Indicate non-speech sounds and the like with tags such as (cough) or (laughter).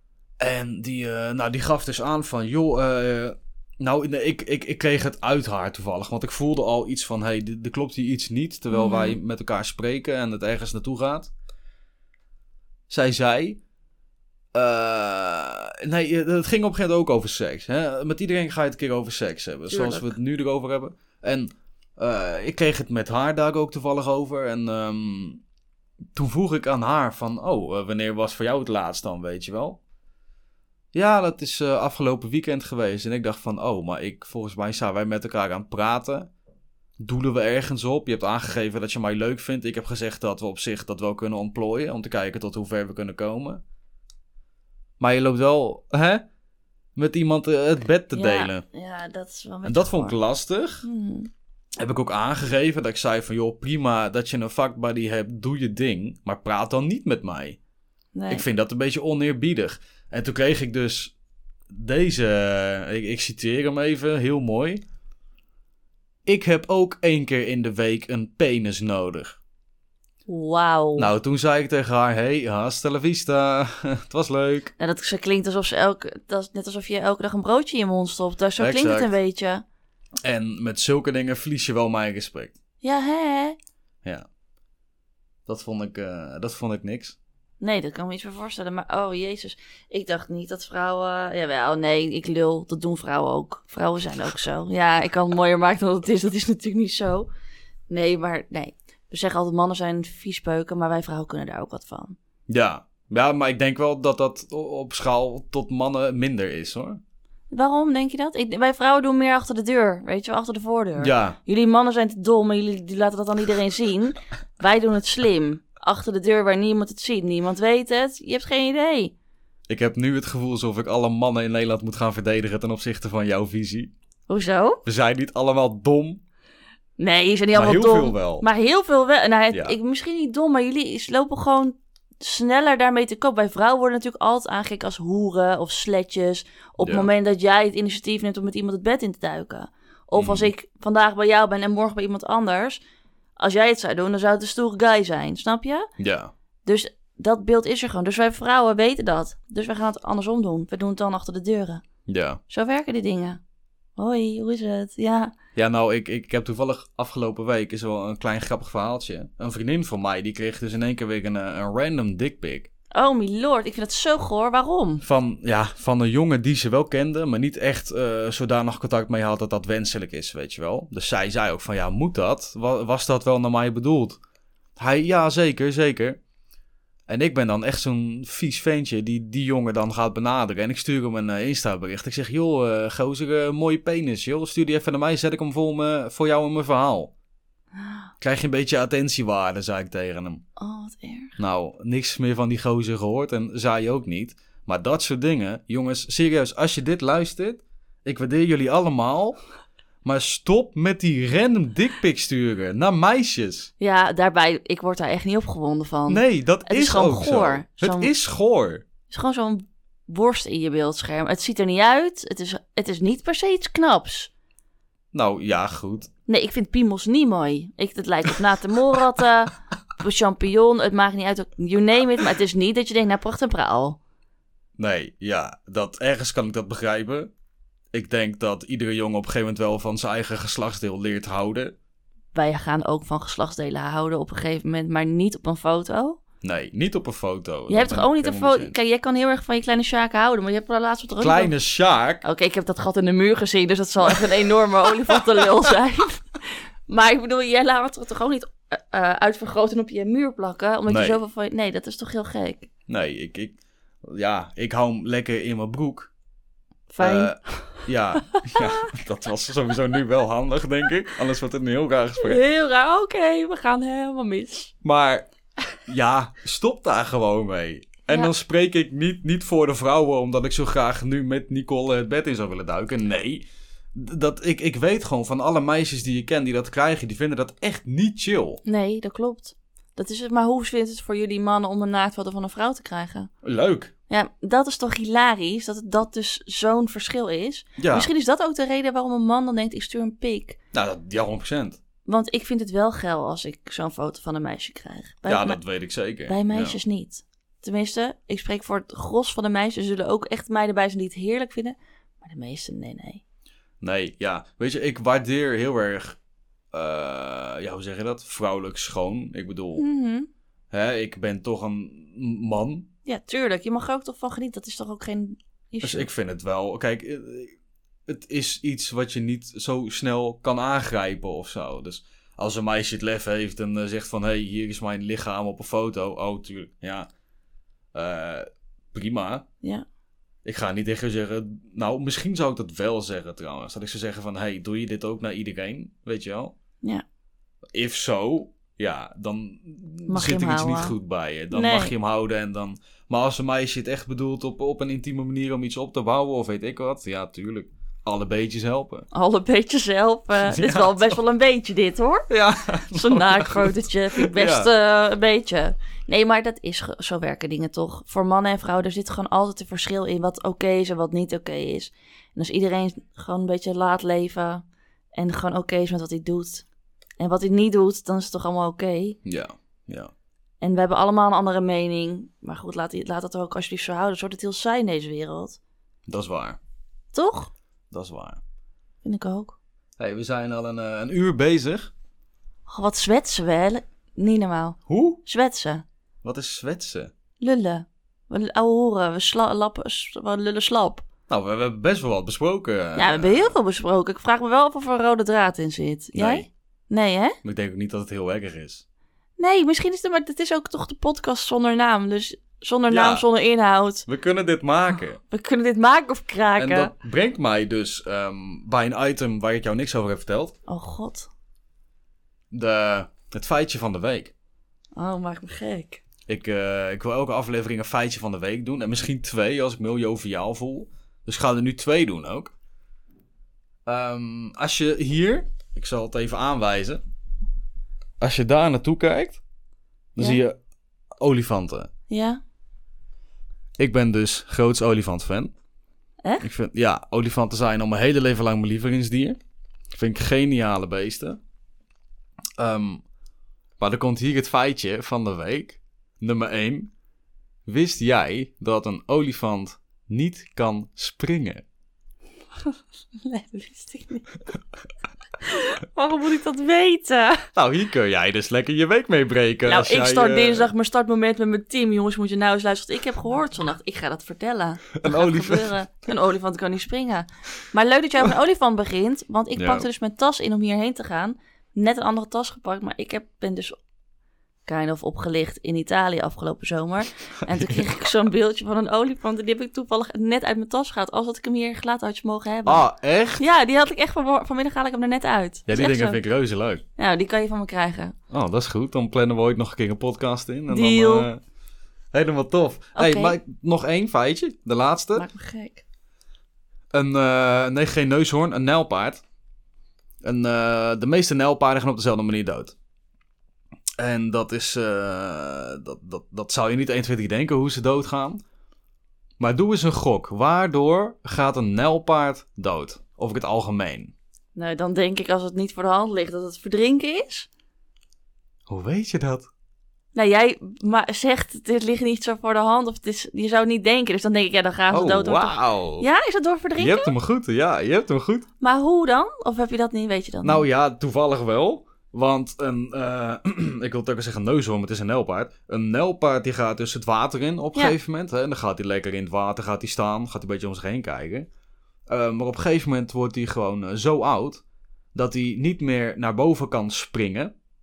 En die, eh, nou, die gaf dus aan van, joh, eh, nou, nee, ik, ik, ik kreeg het uit haar toevallig. Want ik voelde al iets van, hé, hey, d- er klopt hier iets niet. Terwijl Mhm. wij met elkaar spreken en het ergens naartoe gaat. Zij zei, eh, nee, eh, het ging op een gegeven moment ook over seks. Hè? Met iedereen ga je het een keer over seks hebben. Zoals we Tuurlijk. het nu erover hebben. En eh, ik kreeg het met haar daar ook toevallig over. En ehm, toen vroeg ik aan haar van, oh, eh, wanneer was voor jou het laatst dan, weet je wel? Ja, dat is eh, afgelopen weekend geweest. En ik dacht van, oh, maar ik, volgens mij zijn wij met elkaar aan het praten. Doelen we ergens op? Je hebt aangegeven dat je mij leuk vindt. Ik heb gezegd dat we op zich dat wel kunnen ontplooien. Om te kijken tot hoe ver we kunnen komen. Maar je loopt wel, hè? Met iemand eh, het bed te Ja, delen. Ja, dat is wel een En beetje dat vond ik goor. lastig Mhm. heb ik ook aangegeven dat ik zei van joh, prima dat je een vakbody hebt, doe je ding, maar praat dan niet met mij. Nee. Ik vind dat een beetje oneerbiedig. En toen kreeg ik dus deze, eh, ik, ik citeer hem even, heel mooi. Ik heb ook één keer in de week een penis nodig. Wauw. Nou, Nou, toen zei ik tegen haar: hey, hasta la vista. (laughs) het was leuk. dat ze klinkt alsof ze elke, dat is net alsof je elke dag een broodje in je mond stopt. Dus zo klinkt het Exact. een beetje. En met zulke dingen verlies je wel mijn gesprek. Ja, hè? Ja. Dat vond ik, eh, dat vond ik niks. Nee, dat kan me iets meer voorstellen. Maar oh jezus, ik dacht niet dat vrouwen. Jawel, nee, ik lul. Dat doen vrouwen ook. Vrouwen zijn ook zo. Ja, ik kan het mooier maken dan het is. Dat is natuurlijk niet zo. Nee, maar nee. We zeggen altijd mannen zijn viespeuken, maar wij vrouwen kunnen daar ook wat van. Ja. Ja, maar ik denk wel dat dat o- op schaal tot mannen minder is hoor. Waarom denk je dat? Ik, wij vrouwen doen meer achter de deur, weet je wel, achter de voordeur. Ja. Jullie mannen zijn te dom en jullie die laten dat aan iedereen zien. wij doen het slim. Achter de deur waar niemand het ziet. Niemand weet het. Je hebt geen idee. Ik heb nu het gevoel alsof ik alle mannen in Nederland moet gaan verdedigen ten opzichte van jouw visie. Hoezo? We zijn niet allemaal dom. Nee, ze zijn niet Maar allemaal heel dom. veel wel. Maar heel veel wel. Nou, het- Ja. ik, misschien niet dom, maar jullie lopen gewoon sneller daarmee te koop. Bij vrouwen worden natuurlijk altijd aangekeken als hoeren of sletjes. Op het Ja. moment dat jij het initiatief neemt om met iemand het bed in te duiken. Of Mhm. als ik vandaag bij jou ben en morgen bij iemand anders. Als jij het zou doen, dan zou het een stoere guy zijn. Snap je? Ja. Dus dat beeld is er gewoon. Dus wij vrouwen weten dat. Dus wij gaan het andersom doen. We doen het dan achter de deuren. Ja. Zo werken die dingen. Hoi, hoe is het? Ja. Ja, nou, ik, ik, ik heb toevallig afgelopen week is wel een klein grappig verhaaltje. Een vriendin van mij die kreeg dus in één keer weer een, eh, een random dickpic. Oh, my lord. Ik vind dat zo goor. Waarom? Van, ja, van een jongen die ze wel kende, maar niet echt eh, zodanig contact mee had dat dat wenselijk is, weet je wel. Dus zij zei ook van, ja, moet dat? Wa- Was dat wel naar mij bedoeld? Hij, ja, zeker, zeker. En ik ben dan echt zo'n vies ventje die die jongen dan gaat benaderen. En ik stuur hem een eh, Insta-bericht. Ik zeg, joh, eh gozer, eh, mooie penis, joh. Stuur die even naar mij, zet ik hem voor, me, voor jou in mijn verhaal. Krijg je een beetje attentiewaarde, zei ik tegen hem. Oh, wat erg. Nou, niks meer van die gozer gehoord en zij ook niet. Maar dat soort dingen, jongens, serieus, als je dit luistert, ik waardeer jullie allemaal. Maar stop met die random dickpic sturen naar meisjes. Ja, daarbij, ik word daar echt niet opgewonden van. Nee, dat is gewoon ook goor. zo. Zo'n- Het is goor. Het is gewoon zo'n worst in je beeldscherm. Het ziet er niet uit. Het is, het is niet per se iets knaps. Nou ja, goed. Nee, ik vind piemels niet mooi. Ik, het lijkt op natemolratten, op een (laughs) champignon. Het maakt niet uit, you name it. Maar het is niet dat je denkt, nou, pracht en praal. Nee, ja, dat, ergens kan ik dat begrijpen. Ik denk dat iedere jongen op een gegeven moment wel van zijn eigen geslachtsdeel leert houden. Wij gaan ook van geslachtsdelen houden op een gegeven moment, maar niet op een foto. Nee, niet op een foto. Je hebt toch ook niet een foto... Kijk, Kijk, jij kan heel erg van je kleine Sjaak houden, maar je hebt er laatst op de rug- Kleine Sjaak. Oké, ik heb dat gat in de muur gezien, dus dat zal echt een (laughs) enorme olifantenlul zijn. (laughs) Maar ik bedoel, jij laat het toch ook niet eh, eh, uitvergroten en op je muur plakken? Omdat Nee. je zoveel van... je- Nee, dat is toch heel gek? Nee, ik, ik, ja, ik hou hem lekker in mijn broek. Fijn. Eh, ja, (laughs) ja, dat was sowieso nu wel handig, denk ik. Anders wordt het een heel raar gesprek. heel raar. Oké, we gaan helemaal mis. Maar ja, stop daar gewoon mee. En Ja. dan spreek ik niet, niet voor de vrouwen, omdat ik zo graag nu met Nicole het bed in zou willen duiken. Nee, D- dat, ik, ik weet gewoon van alle meisjes die ik ken die dat krijgen, die vinden dat echt niet chill. Nee, dat klopt. Dat is het. Maar hoe vindt het voor jullie mannen om een naaktfoto van een vrouw te krijgen? Leuk. Ja, dat is toch hilarisch, dat het- dat dus zo'n verschil is. Ja, Misschien is dat ook de reden waarom een man dan denkt, ik stuur een pik. nou, dat, ja 100%. Want ik vind het wel geil als ik zo'n foto van een meisje krijg. Bij- Ja, dat weet ik zeker. Bij Ja. meisjes niet. Tenminste, ik spreek voor het gros van de meisjes. Er zullen ook echt meiden bij zijn die het heerlijk vinden. Maar de meesten, nee, nee. Nee, ja. Weet je, ik waardeer heel erg. eh, ja, hoe zeg je dat? Vrouwelijk schoon. Ik bedoel, Mm. hè, ik ben toch een man. Ja, tuurlijk. Je mag er ook toch van genieten. Dat is toch ook geen Dus issue? ik vind het wel. Kijk, eh, het is iets wat je niet zo snel kan aangrijpen of zo. Dus als een meisje het lef heeft en eh, zegt van: hé, hey, hier is mijn lichaam op een foto. Oh, tuurlijk. Ja. Eh, prima. Ja. Ik ga niet tegen je zeggen. Nou, misschien zou ik dat wel zeggen trouwens. Dat ik zou zeggen van: hey, doe je dit ook naar iedereen? Weet je wel? Ja. If zo, ja, dan Mag je zit hem er iets niet houden. goed bij je. Dan Nee. mag je hem houden en dan. Maar als een meisje het echt bedoelt op, op een intieme manier om iets op te bouwen of weet ik wat, ja, tuurlijk. Alle beetjes helpen. Alle beetje (laughs) zelf. eh, dit is Ja, wel best wel een beetje dit, hoor. Oh, Ja, (laughs) (laughs) Zo'n naakfotootje vind ik best eh, een beetje. Nee, maar dat is... ge- Zo werken dingen toch. Voor mannen en vrouwen, er zit gewoon altijd een verschil in wat oké is en wat niet oké is. En als iedereen gewoon een beetje laat leven... En gewoon oké is met wat hij doet. En wat hij niet doet, dan is het toch allemaal oké. Ja, ja. En we hebben allemaal een andere mening. Maar goed, laat, laat dat ook alsjeblieft zo houden. Zo wordt het heel saai in deze wereld. Dat is waar. Toch? Dat is waar. Vind ik ook. hey, we zijn al een, eh, een uur bezig. Oh, wat zwetsen we, hè? Niet normaal. Hoe? Zwetsen. Wat is zwetsen? Lullen. We l- ouwe horen. We, sla- lappen, s- we lullen slap. Nou, we, we hebben best wel wat besproken. eh. ja, we hebben heel veel besproken. Ik vraag me wel af of er een rode draad in zit. Jij? Nee, Nee, hè? maar ik denk ook niet dat het heel erg is. Nee, misschien is het... Maar het is ook toch de podcast zonder naam. Dus zonder Ja. naam, zonder inhoud. We kunnen dit maken. We kunnen dit maken of kraken. En dat brengt mij dus ehm, bij een item waar ik jou niks over heb verteld. Oh, god. De, het feitje van de week. Oh, maakt me gek. Ik, eh, ik wil elke aflevering een feitje van de week doen. En misschien twee als ik me heel joviaal voel. Dus ik ga er nu twee doen ook. Ehm, als je hier, ik zal het even aanwijzen. Als je daar naartoe kijkt, dan Ja. zie je olifanten. Ja? (laughs) Ik ben dus groots olifant-fan. Echt? Ik vind, ja, olifanten zijn al mijn hele leven lang mijn lievelingsdier. Ik vind ik geniale beesten. Ehm, maar dan komt hier het feitje van de week. Nummer 1. Wist jij dat een olifant niet kan springen? Nee, dat wist ik niet. (laughs) Waarom moet ik dat weten? Nou, hier kun jij dus lekker je week mee breken. nou, als ik jij, start eh, dinsdag mijn startmoment met mijn team. Jongens, moet je nou eens luisteren. wat Ik heb gehoord zondag. Ik ga dat vertellen. Dat Een gaat olifant. gebeuren. Een olifant kan niet springen. Maar leuk dat jij (laughs) met een olifant begint. Want ik Ja. pakte dus mijn tas in om hierheen te gaan. Net een andere tas gepakt. Maar ik heb, ben dus kind of opgelicht in Italië afgelopen zomer. En toen (laughs) kreeg ik zo'n beeldje van een olifant. En die heb ik toevallig net uit mijn tas gehaald. Als had ik hem hier gelaten had je mogen hebben. Ah, echt? Ja, die had ik echt van, vanmiddag haal ik hem er net uit. Ja, Dat is die echt dingen zo. vind ik reuze leuk. Nou, die kan je van me krijgen. Oh, dat is goed. Dan plannen we ooit nog een keer een podcast in. En Deal. Dan, eh, helemaal tof. Hey, Oké. maar ik- nog één feitje. De laatste. Maakt me gek. Een, eh, nee, geen neushoorn. Een nijlpaard. Een, eh, de meeste nijlpaarden gaan op dezelfde manier dood. En dat is... eh, dat, dat, dat zou je niet 21 denken, hoe ze doodgaan. Maar doe eens een gok. Waardoor gaat een nijlpaard dood? Over het algemeen. Nou, dan denk ik als het niet voor de hand ligt dat het verdrinken is. Hoe weet je dat? Nou, jij ma- zegt dit ligt niet zo voor de hand of het is, je zou het niet denken. Dus dan denk ik, ja, dan gaan ze Oh, dood. door het- wauw. Ja, is dat door Je verdrinken? hebt hem goed. Ja, je hebt hem goed. Maar hoe dan? Of heb je dat niet, weet je dan? Nou niet? ja, toevallig wel. Want een, eh, (clears throat) ik wil het ook al zeggen neushoorn, maar het is een nelpaard. Een nelpaard die gaat dus het water in op een Ja. gegeven moment. Hè, en dan gaat hij lekker in het water, gaat hij staan, gaat hij een beetje om zich heen kijken. Eh, maar op een gegeven moment wordt hij gewoon eh, zo oud dat hij niet meer naar boven kan springen